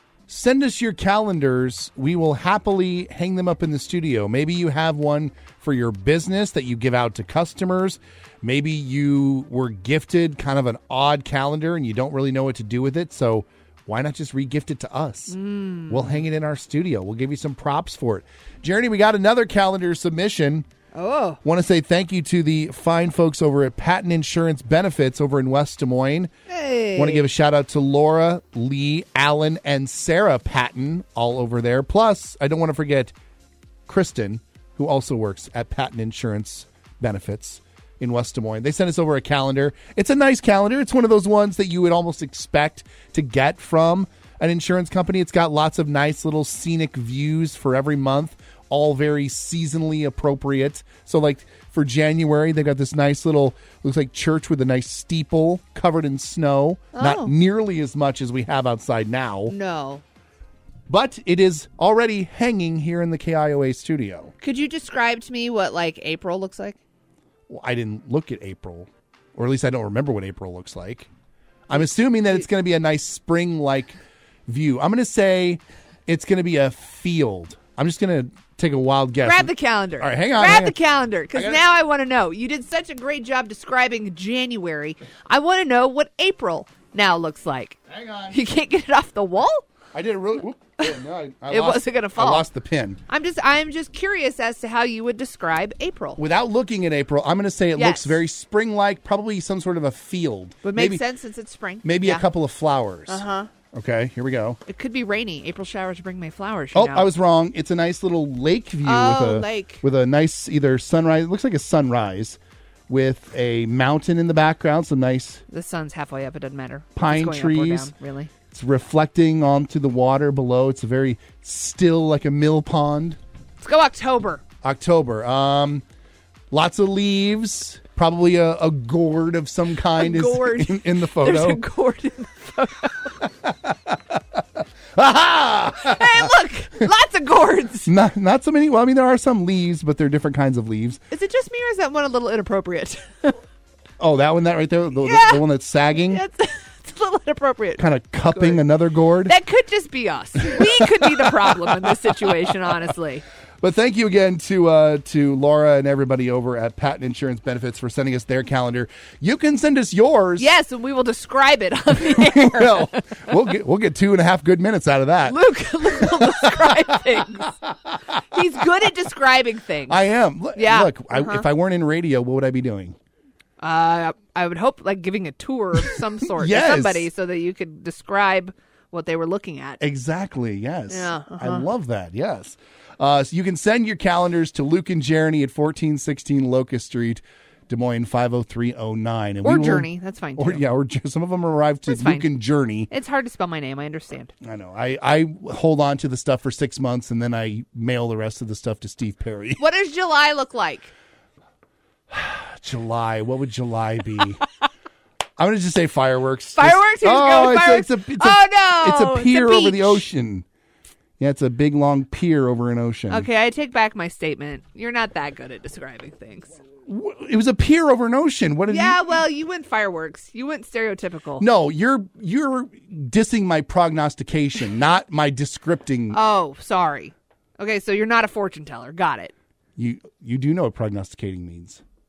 send us your calendars. We will happily hang them up in the studio. Maybe you have one for your business that you give out to customers. Maybe you were gifted kind of an odd calendar and you don't really know what to do with it. So why not just regift it to us? We'll hang it in our studio. We'll give you some props for it. Jeremy, we got another calendar submission. Oh, Want to say thank you to the fine folks over at Patent Insurance Benefits over in West Des Moines. hey. Want to give a shout out to Laura, Lee, Allen, and Sarah Patton all over there. Plus, I don't want to forget Kristen, who also works at Patton Insurance Benefits in West Des Moines. They sent us over a calendar. It's a nice calendar. It's one of those ones that you would almost expect to get from an insurance company. It's got lots of nice little scenic views for every month, all very seasonally appropriate. So, like for January, they've got this nice little, looks like church with a nice steeple covered in snow. Oh. Not nearly as much as we have outside now, no. but it is already hanging here in the KIOA studio. Could you describe to me what like April looks like? Well, I didn't look at April, or at least I don't remember what April looks like. I'm assuming that it's going to be a nice spring like view. I'm going to say it's going to be a field. I'm just going to take a wild guess. Grab the calendar. All right, hang on, Grab hang the on. calendar I because gotta- now I want to know. You did such a great job describing January. I want to know what April now looks like. Hang on. You can't get it off the wall. I did a really. Whoop. Oh, no, I, I It lost- wasn't gonna I fall. lost the pin. I'm just I'm just curious as to how you would describe April. Without looking at April, I'm going to say it Yes. looks very spring like, probably some sort of a field. would make maybe, sense since it's spring. Maybe Yeah. Uh-huh. a couple of flowers. Uh huh. Okay, here we go. It could be rainy. April showers bring May flowers. you Oh, know. I was wrong. It's a nice little lake view Oh, with a lake. with a nice either sunrise. It looks like a sunrise with a mountain in the background. Some nice. The sun's halfway up. It doesn't matter. if it's Pine going up or trees. down, really. It's reflecting onto the water below. It's a very still, like a mill pond. Let's go October. October. Um, lots of leaves. Probably a, a gourd of some kind is gourd. in, in the There's photo. a gourd in the photo. hey, look, lots of gourds. not not so many. Well, I mean, there are some leaves, but they're different kinds of leaves. Is it just me or is that one a little inappropriate? Oh, that one, that right there, the, the- Yeah. the one that's sagging, That's it's a little inappropriate. kind of cupping another gourd. That could just be us. We could be the problem in this situation, honestly. But thank you again to uh, to Laura and everybody over at Patent Insurance Benefits for sending us their calendar. You can send us yours. Yes, and we will describe it on the air. Well, we'll get we'll get two and a half good minutes out of that. Luke, Luke will describe things. He's good at describing things. I am. Look, Yeah. Uh-huh. look I, if I weren't in radio, what would I be doing? Uh, I would hope like giving a tour of some sort Yes. to somebody so that you could describe what they were looking at. Exactly. Yes. Yeah, uh-huh. I love that. Yes. Uh, so you can send your calendars to Luke and Jeremy at fourteen sixteen Locust Street, Des Moines five zero three zero nine, Or Journey, that's fine, Or too. yeah, or Jer- some of them arrived to That's Luke fine. and Journey. It's hard to spell my name, I understand. I know. I, I hold on to the stuff for six months and then I mail the rest of the stuff to Steve Perry. What does July look like? July. What would July be? I'm going to just say fireworks. Just- Fireworks? You're just going with it's a- It's fireworks? a, it's a, Oh, no. It's It's a a pier over the beach. ocean. Yeah, it's a big, long pier over an ocean. Okay, I take back my statement. You're not that good at describing things. W- It was a pier over an ocean. What did Yeah, you. well, you went fireworks. You went stereotypical. No, you're you're dissing my prognostication, not my descripting. Oh, sorry. Okay, so you're not a fortune teller. Got it. you you do know what prognosticating means.